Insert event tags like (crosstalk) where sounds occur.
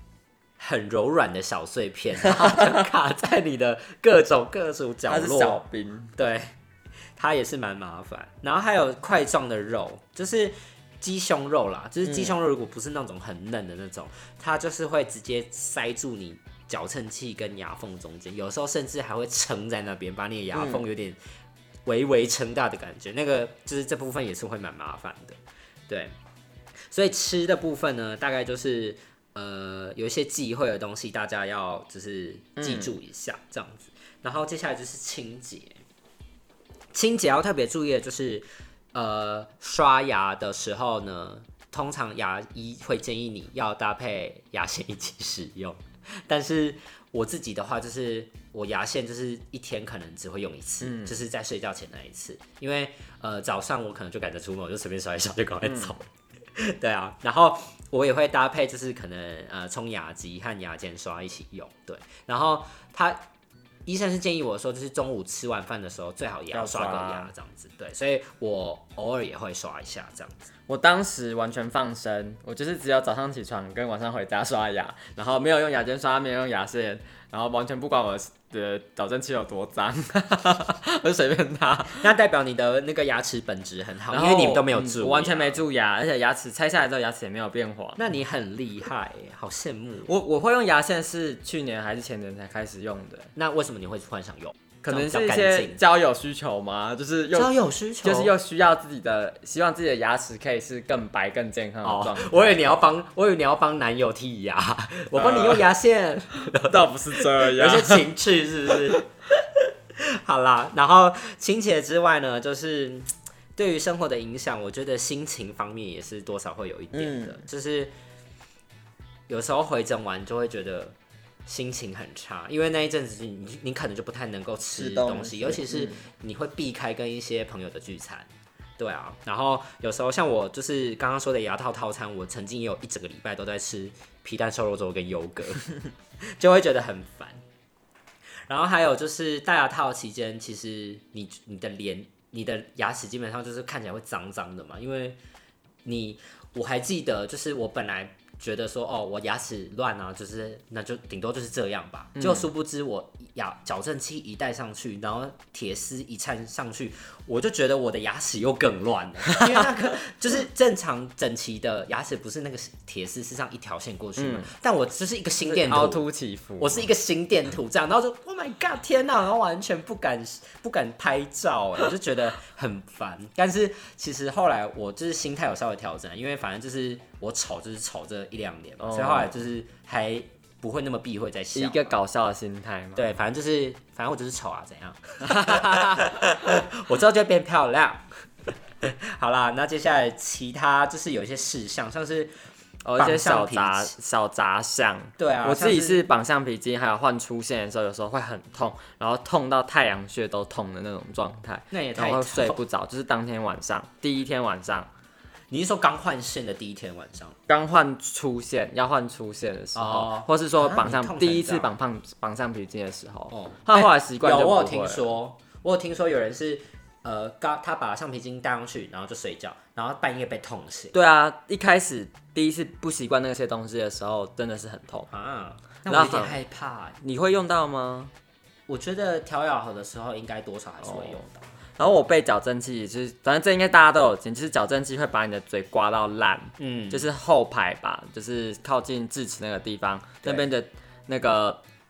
很柔软的小碎片，然后就卡在你的各种各种角它是小落。兵，对，它也是蛮麻烦。然后还有块状的肉，就是鸡胸肉啦，就是鸡胸肉如果不是那种很嫩的那种，它就是会直接塞住你。矫正器跟牙缝中间，有时候甚至还会撑在那边，把你的牙缝有点微微撑大的感觉。那个就是这部分也是会蛮麻烦的，对。所以吃的部分呢，大概就是呃有一些忌讳的东西，大家要就是记住一下、这样子。然后接下来就是清洁，清洁要特别注意的就是，呃，刷牙的时候呢，通常牙医会建议你要搭配牙线一起使用。 (laughs) 但是我自己的话，就是我牙线就是一天可能只会用一次，嗯就是在睡觉前那一次，因为呃早上我可能就赶着出门，我就随便刷一刷就赶快嗯走。 (laughs) 对啊，然后我也会搭配，就是可能呃冲牙机和牙间刷一起用。对，然后它医生是建议我说，就是中午吃完饭的时候最好也要刷个要刷牙这样子。对，所以我偶尔也会刷一下这样子。我当时完全放生，我就是只有早上起床跟晚上回家刷牙，然后没有用牙尖刷，没有用牙线，然后完全不管我的呃矫正器有多脏， (laughs) 我就随便它。 (laughs) 那代表你的那个牙齿本质很好，然因后为你们都没有嗯蛀、我完全没。蛀牙，而且牙齿拆下来之后牙齿也没有变黄。那你很厉害，好羡慕。我我会用牙线是去年还是前年才开始用的，那为什么你会突然想用？可能是比一较干些净交友需求嘛，就是交又友需求就是又需要自己的，希望自己的牙齿可以是更白更健康的哦状态，，我以为你要帮，我以为你要帮男友 (laughs) 剔牙，我帮你用牙线。倒不是这哦有样一。些情趣是不是？ (laughs) 好啦，然后清洁之外呢，就是嗯对于生活的影响，我觉得心情方面也是多少会有一点嗯的，就是有时候回诊完就会觉得心情很差，因为那一阵子你你你可能就不太能够吃吃东东西，西尤其是嗯你会避开跟一些朋友的聚餐。对啊，然后有时候像我就是刚刚说的牙套套餐，我曾经也有一整个礼拜都在吃皮蛋瘦肉粥跟优格， (laughs) 就会觉得很烦。然后还有就是戴牙套期间，其实你你的脸、你的牙齿基本上就是看起来会脏脏的嘛，因为你我还记得，就是我本来觉得说哦，我牙齿乱啊，就是那就顶多就是这样吧。嗯就殊不知我牙矫正器一戴上去，然后铁丝一缠上去，我就觉得我的牙齿又更乱了，因为那 (laughs) 个就是正常整齐的牙齿，不是那个铁丝是上一条线过去嘛？但我就是一个心电嗯凹图。凸起伏，我是一个心电图这样，然后就 Oh my God，天哪！然后完全不敢不敢拍照，哎，我就觉得很烦。但是其实后来我就是心态有稍微调整，因为反正就是我吵就是吵这一两年嘛，哦所以后来就是还不会那么避讳在一笑。个搞笑的心态嘛。对，反正就是反正我就是丑啊，怎样？ (laughs) 我之后就会变漂亮。好啦，那接下来其他就是有一些事项，像是哦，一些绑上小皮杂筋小杂项。对啊我自己像是是绑橡皮筋，还有换出线的时候，有时候会很痛，然后痛到太阳穴都痛的那种状态，那也太然后会痛睡不着，就是当天晚上，第一天晚上你是说刚换线的第一天晚上？刚换出线，要换出线的时候，哦或是说啊绑你上、痛成第一这次样绑胖绑橡皮筋的时候，哦他后来习惯有，就不我有会听了说，我有听说有人是呃，刚他把橡皮筋戴上去，然后就睡觉，然后半夜被痛醒对啊，一开始第一次不习惯那些东西的时候，真的是很痛。啊。那然我有后点害怕欸、你会用到吗？我觉得调养好的时候，应该多少还是会用到。然后我被矫正器，就是反正这应该大家都有经，就是矫正器会把你的嘴刮到烂，嗯，就是后排吧，就是靠近智齿那个地方，对那边的那个